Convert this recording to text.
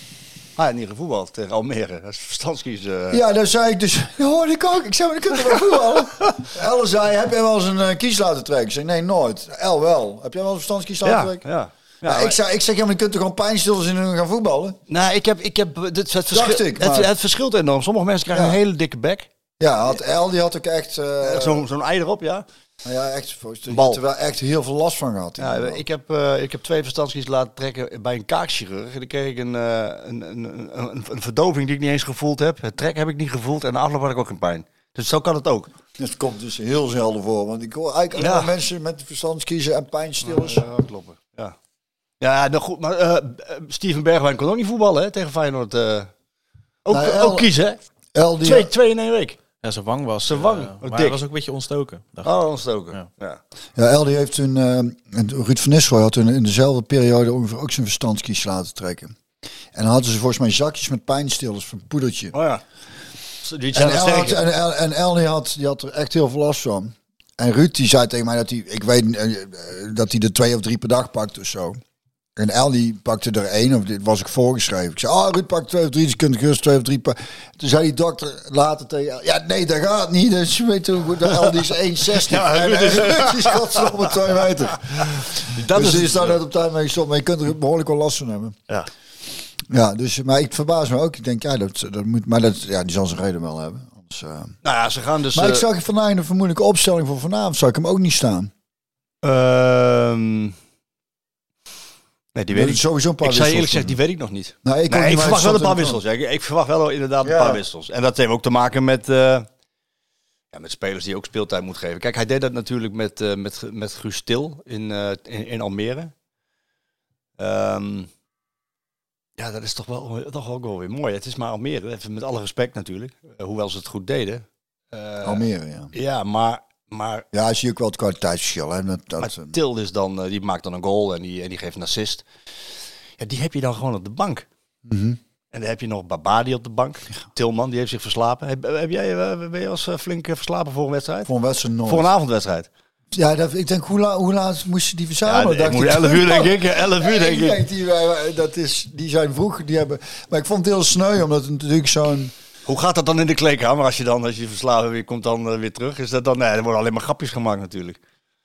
Ah, niet gevoetbald tegen Almere. Dat is verstandskies. eh. Ja, dat zei ik dus. Ja, hoorde ik ook. Ik zei, maar kun je wel voetballen. Elle zei, heb jij wel eens een eh, kies laten trekken? Ik zei, nee, nooit. El wel. Heb jij wel eens een verstandskies laten ja, trekken? ja. Ja, maar- ik, zei, ik zeg, ja, maar je kunt toch gewoon pijnstillers in hun gaan voetballen? Nou, ik heb, ik heb het, het, verschil, ik, het, maar- het verschilt enorm. Sommige mensen krijgen Ja. een hele dikke bek. Ja, had El, die had ook echt... eh, Zo'n zo'n ei erop, ja. nou ja, echt, Bal. er wel echt heel veel last van gehad. ja ik, heb, eh, ik heb twee verstandskies laten trekken bij een kaakchirurg. En dan kreeg ik een, eh, een, een, een, een, een verdoving die ik niet eens gevoeld heb. Het trek heb ik niet gevoeld en de afloop had ik ook geen pijn. Dus zo kan het ook. Dat komt dus heel zelden voor. Want ik hoor eigenlijk Ja. mensen met verstandskiezen en pijnstillers. Ja, kloppen. Ja, nou goed. Maar eh, eh, Steven Bergwijn kon ook niet voetballen hè, tegen Feyenoord. eh. ook, Nou, El- ook kiezen, hè? El, die, Twee, twee in één week. Ja, zijn wang was... Zijn wang, ook maar dik. hij was ook een beetje ontstoken. dacht ik. Oh, ontstoken. Ja. Ja. Ja, El die heeft toen, eh, en Ruud van Nistelrooy had toen in dezelfde periode ongeveer ook zijn verstandskies laten trekken. En dan hadden ze volgens mij zakjes met pijnstillers van poedertje. Oh ja. Die En El, had, en, El, en El die had, die had er echt heel veel last van. En Ruud die zei tegen mij dat hij, ik weet dat hij er twee of drie per dag pakt of zo. En El die pakte er één, of dit was ik voorgeschreven. Ik zei, ah Ruud pakt twee of drie, dus je kunt gerust twee of drie pakken. Toen zei die dokter later tegen El, ja nee dat gaat niet. Dus je weet hoe goed, El die is 1,60 Ja, en Ruud is- is godverdomme twee meter. Dat dus is is daar net op tijd mee gestopt, maar je kunt er behoorlijk wel last van hebben. Ja. Ja, dus, maar ik verbaas me ook. Ik denk, ja, dat, dat moet, maar dat, ja, die zal zijn reden wel hebben. Anders, eh. Nou ja, ze gaan dus... Maar ik eh, zag vandaag een vermoedelijke opstelling voor vanavond. Zou ik hem ook niet staan? Ehm, Nee, die weet ik. sowieso een paar ik zou eerlijk zeggen, die weet ik nog niet. Nou, ik, Nee, verwacht wel een paar wissels. Ja. Ik, ik verwacht wel inderdaad een paar wissels. En dat heeft ook te maken met, eh, ja, met spelers die ook speeltijd moet geven. Kijk, hij deed dat natuurlijk met, eh met, met Guus Stil in, eh, in, in Almere. Ehm, ja, dat is toch wel, toch ook wel weer mooi. Het is maar Almere, even met alle respect natuurlijk. hoewel ze het goed deden. Almere, ja. Ja, maar, maar Ja, zie je ook wel het kwaliteitsverschil. Hè? Dat, dat, maar eh, Til is dan, eh, die maakt dan een goal en die, en die geeft een assist. Ja, die heb je dan gewoon op de bank. mhm. En dan heb je nog Babadi op de bank. Tilman, die heeft zich verslapen. Heb, heb jij, eh, ben je als flink verslapen voor een wedstrijd? Voor een wedstrijd nooit. Voor een avondwedstrijd? Ja, dat, ik denk, hoe, la, hoe laat moesten die Ja, verzamelen? ik Dacht moet ik. 11 uur denk ik. 11 uur denk ik. denk, die, dat is, die zijn vroeg, die hebben... Maar ik vond het heel sneu, omdat het natuurlijk zo'n... Hoe gaat dat dan in de kleedkamer als je dan, als je verslapen weer komt dan eh, weer terug? Is dat dan, nee, er worden alleen maar grapjes gemaakt natuurlijk.